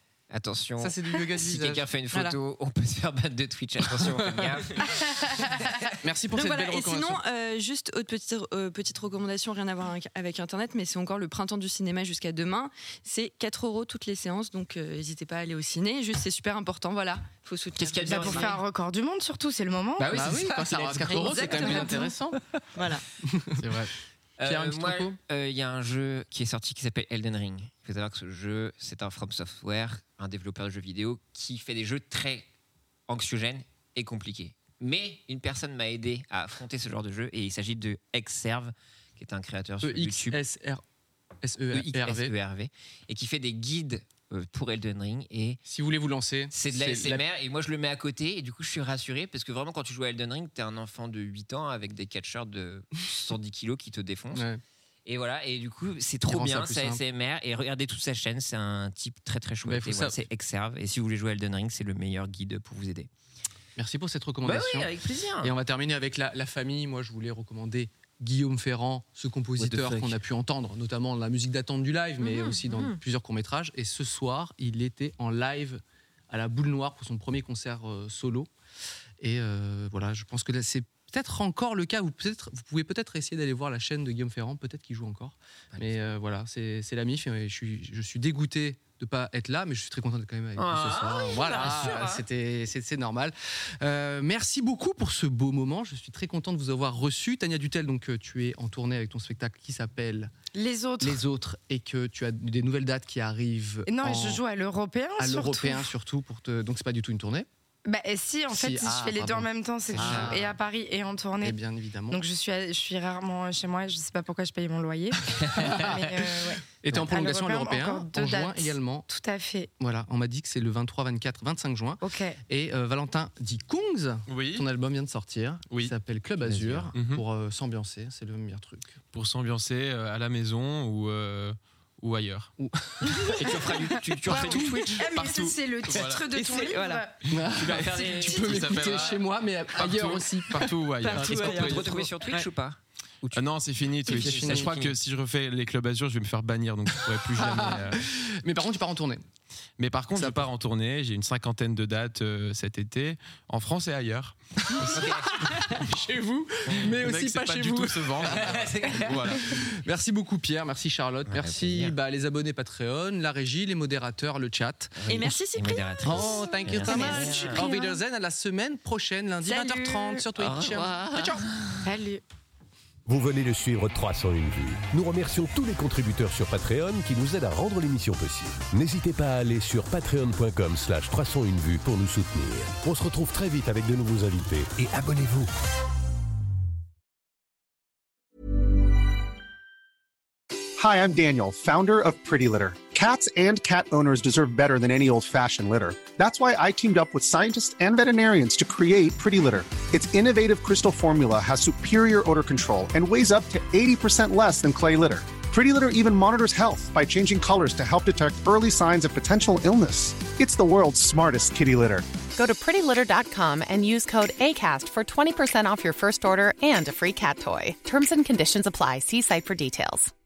Attention. Ça, c'est du yoga du Si visage. quelqu'un fait une photo, on peut se faire battre de Twitch. Attention, faites gaffe. Merci pour Donc cette voilà, belle et sinon, recommandation. euh, juste autre petite, euh, petite recommandation, rien à voir avec- avec Internet, mais c'est encore le printemps du cinéma jusqu'à demain. C'est 4 euros toutes les séances, donc euh, n'hésitez pas à aller au ciné. Juste, c'est super important, voilà. faut soutenir. Qu'est-ce qu'il y a de les bien artistes. Pour faire un record du monde, surtout, c'est le moment. Bah oui, c'est ça. quand ça Il a à 4 euros, c'est quand même plus Exactement. intéressant. E, Voilà. C'est vrai. Pierre, une petite moi, reco euh, il y a un jeu qui est sorti qui s'appelle Elden Ring. Il faut savoir que ce jeu, c'est un From Software, un développeur de jeux vidéo qui fait des jeux très anxiogènes et compliqués. Mais une personne m'a aidé à affronter ce genre de jeu et il s'agit de Xserve, qui est un créateur E sur YouTube. E, E-X-S-E-R-V. Et qui fait des guides euh, pour Elden Ring. Et si vous voulez vous lancer, c'est de c'est l'ASMR la- et moi je le mets à côté et du coup je suis rassuré parce que vraiment quand tu joues à Elden Ring, t'es un enfant de 8 ans avec des catcheurs de 110 kilos qui te défoncent. Ouais. Et voilà, et du coup, c'est Il trop rend ça bien, plus c'est simple. ASMR. Et regardez toute sa chaîne, c'est un type très très Bah, il chouette. faut et voilà, ça- c'est Exerve. Et si vous voulez jouer à Elden Ring, c'est le meilleur guide pour vous aider. Merci pour cette recommandation. Bah oui, avec plaisir. Et on va terminer avec la, la famille. Moi, je voulais recommander Guillaume Ferrand, ce compositeur fuck. qu'on a pu entendre, notamment dans la musique d'attente du live, mais Mhm, aussi dans mhm. plusieurs courts-métrages. Et ce soir, il était en live à la Boule Noire pour son premier concert euh, solo. Et euh, voilà, je pense que là, c'est peut-être encore le cas. Vous, peut-être, vous pouvez peut-être essayer d'aller voir la chaîne de Guillaume Ferrand, peut-être qu'il joue encore. Mais euh, voilà, c'est, c'est la MIF. Et je, suis, je suis dégoûté de pas être là, mais je suis très content d'être quand même avec vous ce Ah, soir. oui, voilà, bien sûr, hein. c'était, c'est, c'est normal. Euh, merci beaucoup pour ce beau moment. Je suis très content de vous avoir reçu. Tania Dutel, donc, euh, tu es en tournée avec ton spectacle qui s'appelle Les autres. Les Autres et que tu as des nouvelles dates qui arrivent. Non, en- je joue à l'européen. à surtout. l'européen surtout. Pour te... Donc, c'est pas du tout une tournée. Bah, et si, en Si, fait, si, ah, je fais les deux pardon. en même temps, c'est que Ah. je joue et à Paris et en tournée. Et bien évidemment. Donc je suis, à- je suis rarement chez moi, je sais pas pourquoi je paye mon loyer. Mais, euh, ouais. Et t'es en À prolongation à l'européen, encore deux en juin dates. également. Tout à fait. Voilà, on m'a dit que c'est le 23, 24, 25 juin. Ok. Et euh, Valentin dit Kongs, ton album vient de sortir, qui s'appelle Club Azur, pour euh, s'ambiancer, c'est le meilleur truc. Pour s'ambiancer euh, à la maison ou, euh, ou ailleurs. Et tu refais, tu, tu refais tout Twitch Ah, mais ça, c'est le titre Voilà. de Et ton c'est- livre. voilà. Tu vas faire des- Tu peux Ça m'écouter s'appellera chez moi, mais ailleurs partout- aussi. Partout ou ailleurs. Partout Est-ce qu'on peut ailleurs. te retrouver sur Twitch Ouais. ou pas Ah non, c'est fini C'est Twitch. fini, je crois fini. que si je refais les clubs Azur, je vais me faire bannir, donc je pourrai plus jamais. euh. Mais par contre, tu pars en tournée. Mais par contre, je pars en tournée. J'ai une cinquantaine de dates euh, cet été, en France et ailleurs. chez vous, mais Le mec aussi sait pas, pas chez du vous. tout se vendre. Voilà. Merci beaucoup Pierre, merci Charlotte, merci bah, les abonnés Patreon, la régie, les modérateurs, le chat. Et merci, Cyprien. Oh, thank you so Merci, much. Cyprien. Au Wiedersehen, à la semaine prochaine, lundi Salut. 20h30 sur Twitch. Au revoir. Ciao. Salut. Vous venez de suivre 301 vues. Nous remercions tous les contributeurs sur Patreon qui nous aident à rendre l'émission possible. N'hésitez pas à aller sur patreon.com slash 301 vues pour nous soutenir. On se retrouve très vite avec de nouveaux invités et abonnez-vous. Hi, I'm Daniel, founder of Pretty Litter. Cats and cat owners deserve better than any old fashioned litter. That's why I teamed up with scientists and veterinarians to create Pretty Litter. Its innovative crystal formula has superior odor control and weighs up to 80% less than clay litter. Pretty Litter even monitors health by changing colors to help detect early signs of potential illness. It's the world's smartest kitty litter. Go to prettylitter.com and use code ACAST for 20% off your first order and a free cat toy. Terms and conditions apply. See site for details.